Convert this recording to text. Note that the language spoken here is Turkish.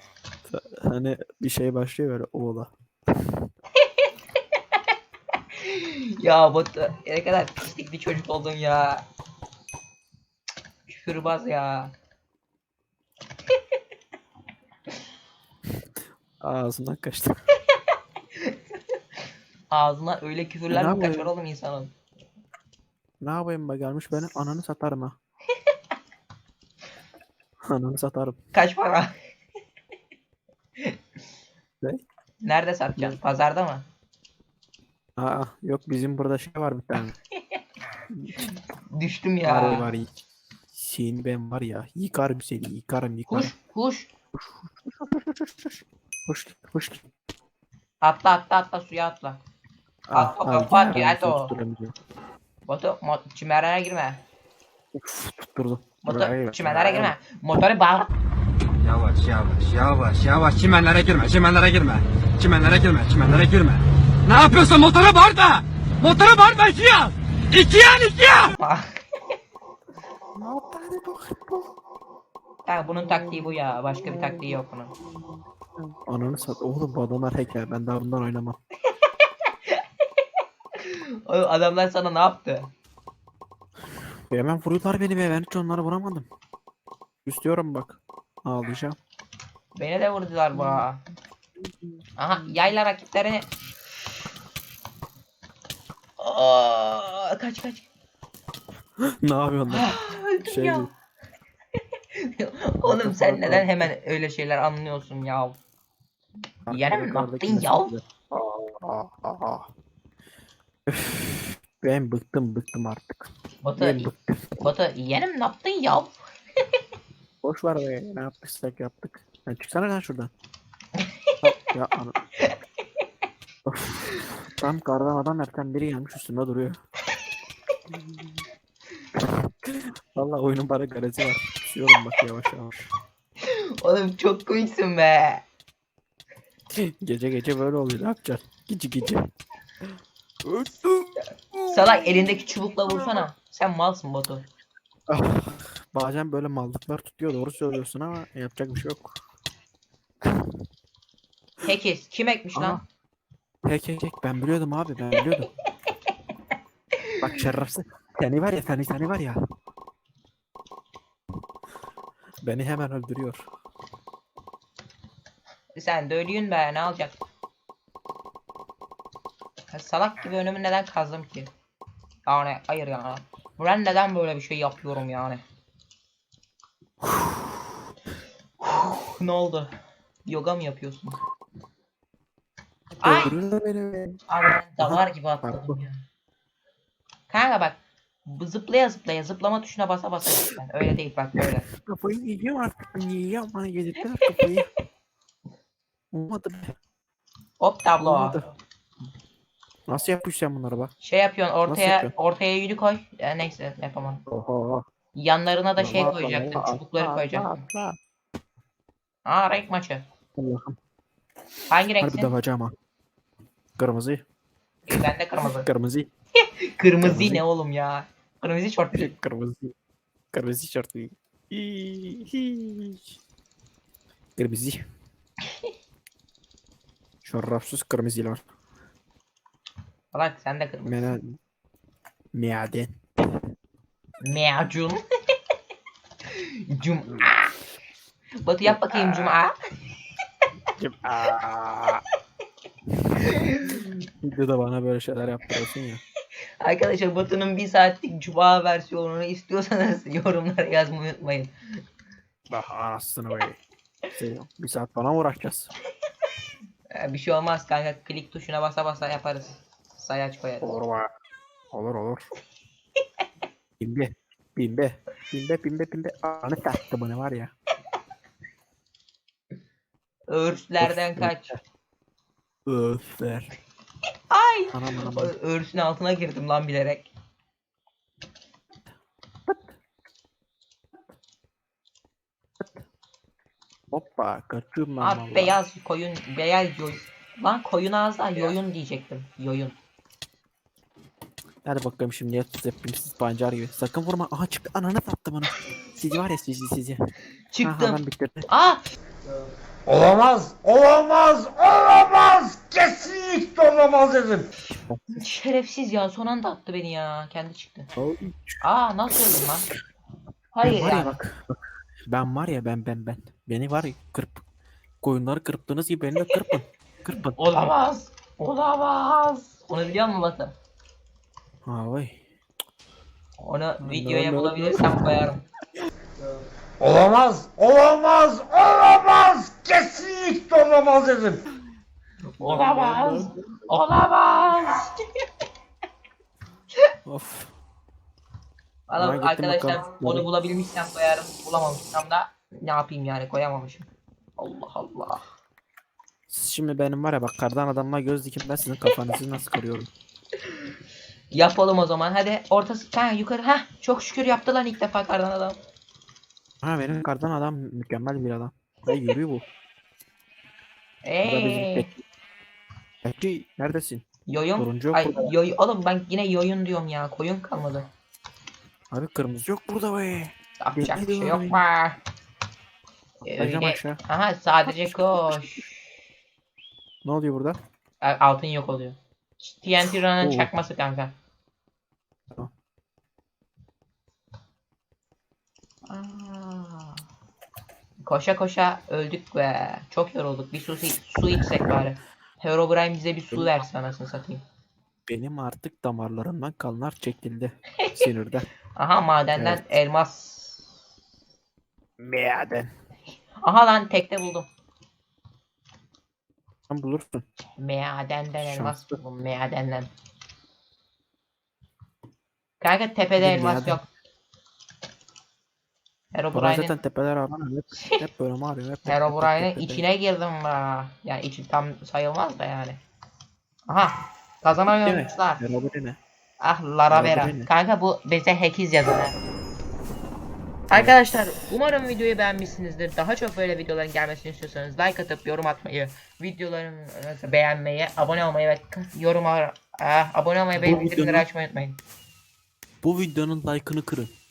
Hani bir şey başlıyor böyle oğla. Ya Batu ne kadar pislik bir çocuk oldun ya. Küfürbaz ya. Ağzından kaçtı. Ağzına öyle küfürler Ne mi kaçar oğlum insanın? Ne yapayım be gelmiş beni ananı satarım ha. ananı satarım. Kaç para? Ne? Nerede satacaksın? Pazarda mı? Aa yok bizim burada şey var bir tane. Düştüm Var ya. var. Seni ben var ya. Yıkarım seni. Yıkarım yıkarım. Kuş kuş. Hoş hoş. Atla atla atla suya atla. Ah, ah, kapat ya aramızda to. tutturamayacağım. Batu mo çimenlere girme. Uf tutturdu. Batu Buraya- çimenlere girme. Motoru bağır. Yavaş yavaş yavaş yavaş çimenlere girme çimenlere girme. Çimenlere girme çimenlere girme. Ne yapıyorsun motora bağırma. Motora bağırma ikiye al. İkiye al ikiye al. Ha, bunun taktiği bu ya. Başka bir taktiği yok bunun. Ananı sat. Oğlum bu adamlar hacker. Ben daha bundan oynamam. Oğlum adamlar sana ne yaptı? Hemen vuruyorlar beni be. Ben hiç onları vuramadım. İstiyorum bak. Ağlayacağım. Beni de vurdular bu. ha. Aha yayla rakiplerini. Aa, kaç kaç. ne yapıyorsun lan? Öldüm Şey ya. Oğlum sen neden hemen öyle şeyler anlıyorsun ya? Yerim mi Yukarıdaki yaptın ya? mesajları. Aa, aa, aa. Ben bıktım bıktım artık. Batu, Ben bıktım. Batu yerim ne yaptın ya? Boş ver be. Ne yaptıysak yaptık. Sen çıksana lan şuradan. Ya ana. Of, Tam kardan adam erken biri gelmiş üstünde duruyor. Vallahi oyunun bana garezi var. Tutuyorum bak yavaş yavaş. Oğlum çok komiksin be. Gece gece böyle oluyor. Ne yapacaksın? Gece gece. Salak elindeki çubukla vursana. Sen malsın Batu. Ah, Bazen böyle mallıklar tutuyor. Doğru söylüyorsun ama yapacak bir şey yok. Tekiz. Kim ekmiş lan? Aha. Hek hek hek ben biliyordum abi ben biliyordum. Bak şerefsiz. Seni var ya seni seni var ya. Beni hemen öldürüyor. Sen de ölüyün be ne alacak? Salak gibi önümü neden kazdım ki? Yani hayır yani. Ben neden böyle bir şey yapıyorum yani? ne oldu? Yoga mı yapıyorsun? Ay! Abi ben davar gibi atladım ya. Kanka bak. Zıplaya zıplaya zıplama tuşuna basa basa git sen. Öyle değil bak böyle. Kafayı yiyeceğim artık. Yiyeceğim bana yedirttiler kafayı. Olmadı be. Hop tablo. Olmadı. Nasıl yapıyorsun sen bunları bak? Şey yapıyorsun ortaya yapıyorsun? ortaya yünü koy. Ya neyse yapamam. Oho. Yanlarına da şey Atla, koyacaktın. atla, Çubukları atla, koyacaktın. Aa renk maçı. Allah'ım. Hangi Harbi renksin? davacağım ha. Kırmızı. İyi, ben de kırmızı. Kırmızı. Kırmızı Kırmızı. ne oğlum ya? Kırmızı şort. Kırmızı. Kırmızı şartı. Kırmızı. Şarapsız kırmızılar. Bak sen de kırmızı. Mena... Meaden. Meacun. Cuma. Batı yap bakayım Cuma. Bir de bana böyle şeyler yaptırıyorsun ya. Arkadaşlar Batı'nın bir saatlik Cuma versiyonunu istiyorsanız yorumlara yazmayı unutmayın. Daha anasını be. Şey, bir saat bana uğraşacağız. Ee, Bir şey olmaz kanka. Klik tuşuna basa basa yaparız. Sayaç koyarız. Olur var. Olur olur. Bimbe. Bimbe. Bimbe bimbe bimbe. Anı taktı bana var ya. Örslerden kaç. Öf ver. Ay. Anam anam. Örsün altına girdim lan bilerek. Hoppa kaçıyorum ben Abi beyaz koyun, beyaz yoyun. Lan koyun ağızdan yoyun diyecektim. Yoyun. Hadi bakalım şimdi yatacağız hepimiz siz pancar gibi. Sakın vurma. Aha çıktı ananı sattı bana. Sizi var ya sizi sizi. Aha Çıktım. ben bitirdim. Aa! Olamaz, olamaz, olamaz. Kesinlikle olamaz dedim. Şerefsiz ya son anda attı beni ya. Kendi çıktı. Aa nasıl öldüm lan? Ben Hayır var ya ya. bak. bak. Ben var ya ben ben ben. Beni var ya kırp. Koyunları kırptığınız gibi beni de kırpın. Kırpın. Olamaz. Olamaz. Onu biliyor musun Batı? Ha vay. Onu videoya bulabilirsem koyarım. Olamaz, olamaz, olamaz. Kesinlikle olamaz dedim. Olamaz. Olamaz. Of. Valla gittim arkadaşlar bakalım. onu bulabilmişsem koyarım. Bulamamışsam da ne yapayım yani koyamamışım. Allah Allah. Siz şimdi benim var ya bak kardan adamla göz dikim ben sizin kafanızı nasıl kırıyorum. Yapalım o zaman. Hadi ortası ha yukarı. Ha çok şükür yaptı lan ilk defa kardan adam. Ha benim kardan adam mükemmel bir adam. Ve yürüyor bu. Eee. Peki. Neredesin? Yoyun. Turuncu yok Ay burada. yoy oğlum ben yine yoyun diyorum ya. Koyun kalmadı. Abi kırmızı yok burada be. Yapacak bir şey yok mu? Kayacağım Öyle. aşağı. Aha sadece koş. Ne oluyor burada? A- Altın yok oluyor. TNT Run'ın Oo. çakması kanka. Aa. Koşa koşa öldük be. Çok yorulduk. Bir su, su içsek bari. Herobrine bize bir su versin anasını satayım. Benim artık damarlarımdan kanlar çekildi. Sinirden. Aha madenden Evet. elmas. Meaden. Aha lan tekte buldum. Sen bulursun. Meadenden elmas buldum. Meadenden. Kanka tepede elmas yok. Bana Herobrine'in zaten tepeler aman hep, hep böyle ağrıyor. Hep, Herobrine'in içine girdim be. Yani içi tam sayılmaz da yani. Aha. Oyuncular. Herobrine. Ah Laravera. Herobrine. Kanka bu bize hackiz yazar ha. Arkadaşlar umarım videoyu beğenmişsinizdir. Daha çok böyle videoların gelmesini istiyorsanız like atıp yorum atmayı, videolarımızı beğenmeyi, abone olmayı ve yorum ah, abone olmayı ve bildirimleri açmayı unutmayın. Bu videonun like'ını kırın.